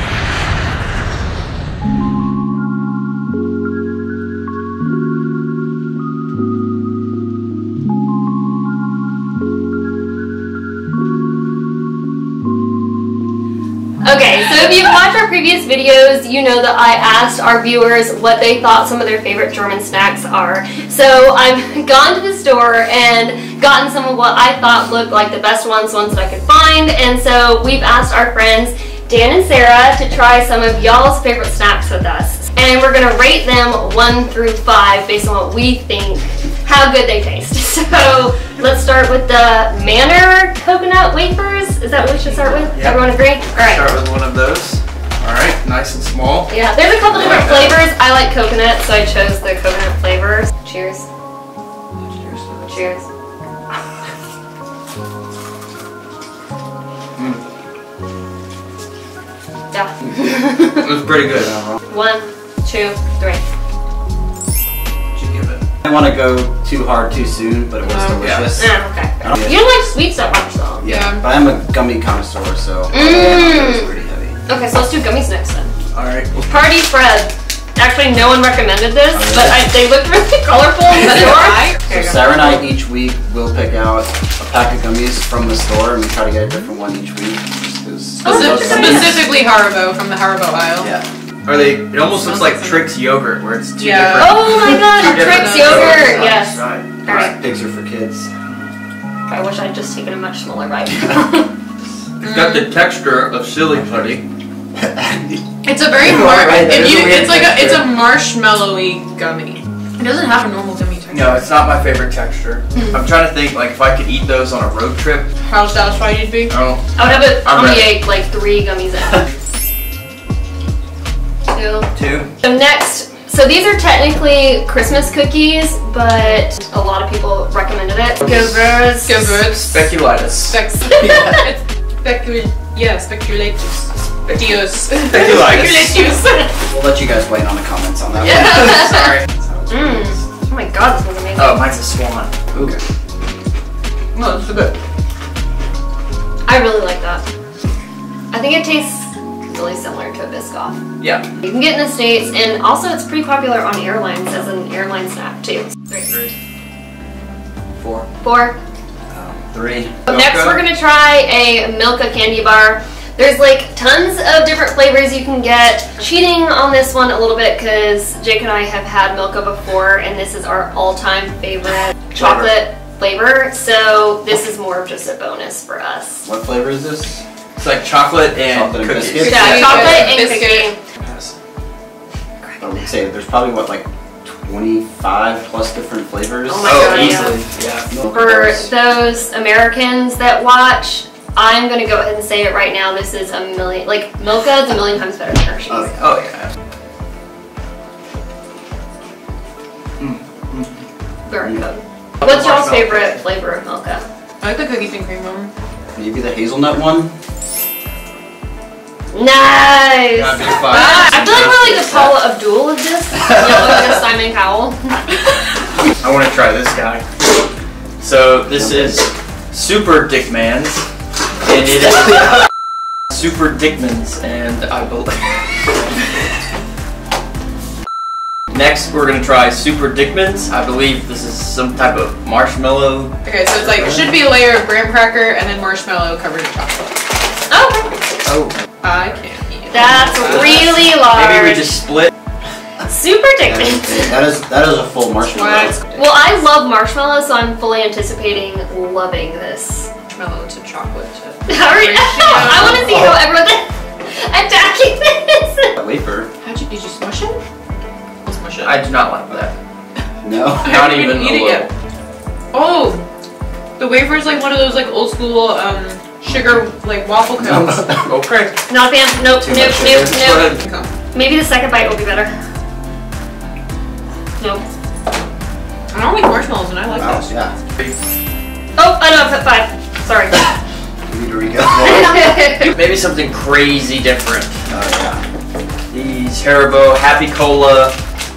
Okay, so if you've watched our previous videos, you know that I asked our viewers what they thought some of their favorite German snacks are. So I've gone to the store and gotten some of what I thought looked like the best ones, ones that I could find. And so we've asked our friends Dan and Sarah to try some of y'all's favorite snacks with us. And we're gonna rate them one through five based on what we think, how good they taste. So let's start with the Manner coconut wafers. Is that what we should start with? Yeah. Everyone agree? All right. Start with one of those. All right, nice and small. Yeah, there's a couple I different like flavors. I like coconut, so I chose the coconut flavor. Cheers. Cheers. Cheers. Hmm. Yeah. It was pretty good. One, two, three. I didn't want to go too hard too soon, but it was delicious. yeah. delicious. Ah, okay. Yeah. You don't like sweets that much, though. Yeah, Yeah. but I'm a gummy connoisseur, so Mm. it was pretty heavy. Okay, so let's do gummies next then. All right. Party spread. Actually, no one recommended this, but? I, they looked really colorful in the store. I- So. Sarah and I each week will pick out a pack of gummies from the store, and we try to get a different one each week. Just 'cause Oh, we love that's Specific- nice. gummies. specifically Haribo from the Haribo aisle. Yeah. Are they? It almost looks like like Trix yogurt, where it's two Yeah. different. Oh my god, Trix yogurt, flavors. yes. Right. All right. Pigs are for kids. I wish I'd just taken a much smaller bite. It's got the texture of silly putty. It's a very You mar- right, that if a you, weird it's like a it's a marshmallowy gummy. It doesn't have a normal gummy texture. No, it's not my favorite texture. Hmm. I'm trying to think like if I could eat those on a road trip. How satisfied you'd be? Oh, I would have it I'm only ate like three gummies in. Two. two. So next, so these are technically Christmas cookies, but a lot of people recommended it. Gewürz. Gewürz. Speculitis. Specs. it's specul. Yeah, speculatus. Dios. Speculitis. Speculatus. We'll let you guys weigh in on the comments on that Yeah. Sorry. one. Sounds Mm. Oh my god, this one's amazing. Oh, mine's a swan. Okay. No, it's a bit. I really like that. I think it tastes really similar to a Biscoff. Yeah. You can get in the States, and also it's pretty popular on airlines as an airline snack too. Three. Three. Four. Four. Um, three. Next, we're gonna try a Milka candy bar. There's like tons of different flavors you can get. Cheating on this one a little bit because Jake and I have had Milka before, and this is our all-time favorite chocolate flavor. So this is more of just a bonus for us. What flavor is this? It's like chocolate and Chocolate and cookies. biscuits? Yeah, Yeah, chocolate and biscuit. cookie. Yes. I would say there's probably what like 25 plus different flavors. Oh my Oh, God, easily. Yeah. Milk For those Americans that watch, I'm gonna go ahead and say it right now. This is a million, like Milka is a million times better than Hershey's. Oh, yeah. Oh yeah. Very good. What's y'all's favorite flavor of Milka? I like the cookies and cream one. Maybe the hazelnut one. Nice. Be Ah. I feel like we're like the Paula Abdul of this. You know, like Simon Cowell. I want to try this guy. So this is Super Dickmann's, and it is Super Dickmann's, and I believe. Next, we're gonna try Super Dickmann's. I believe this is some type of marshmallow. Okay, so it's like it should be a layer of graham cracker and then marshmallow covered in chocolate. Okay. Oh, I can't eat. That's really large. maybe we just split. Super That addicting. is, that is that is a full marshmallow. Well, I love marshmallow, so I'm fully anticipating loving this. Marshmallow to chocolate to. Hurry! I want to see how everyone's attacking this. That wafer. How'd you did you smush it? I'll smush it. I do not like that. No. Not haven't even eat a it yet. Oh, the wafer is like one of those like old school um sugar like waffle cones. Okay. Not a fan. Nope, Too nope, much nope, sugar. Nope. Maybe the second bite will be better. Nope. I don't like marshmallows and I like Wow, those. yeah. Oh, I know, I put five. Sorry. You need to re-go. Maybe something crazy different. Oh, yeah. These Haribo Happy Cola. I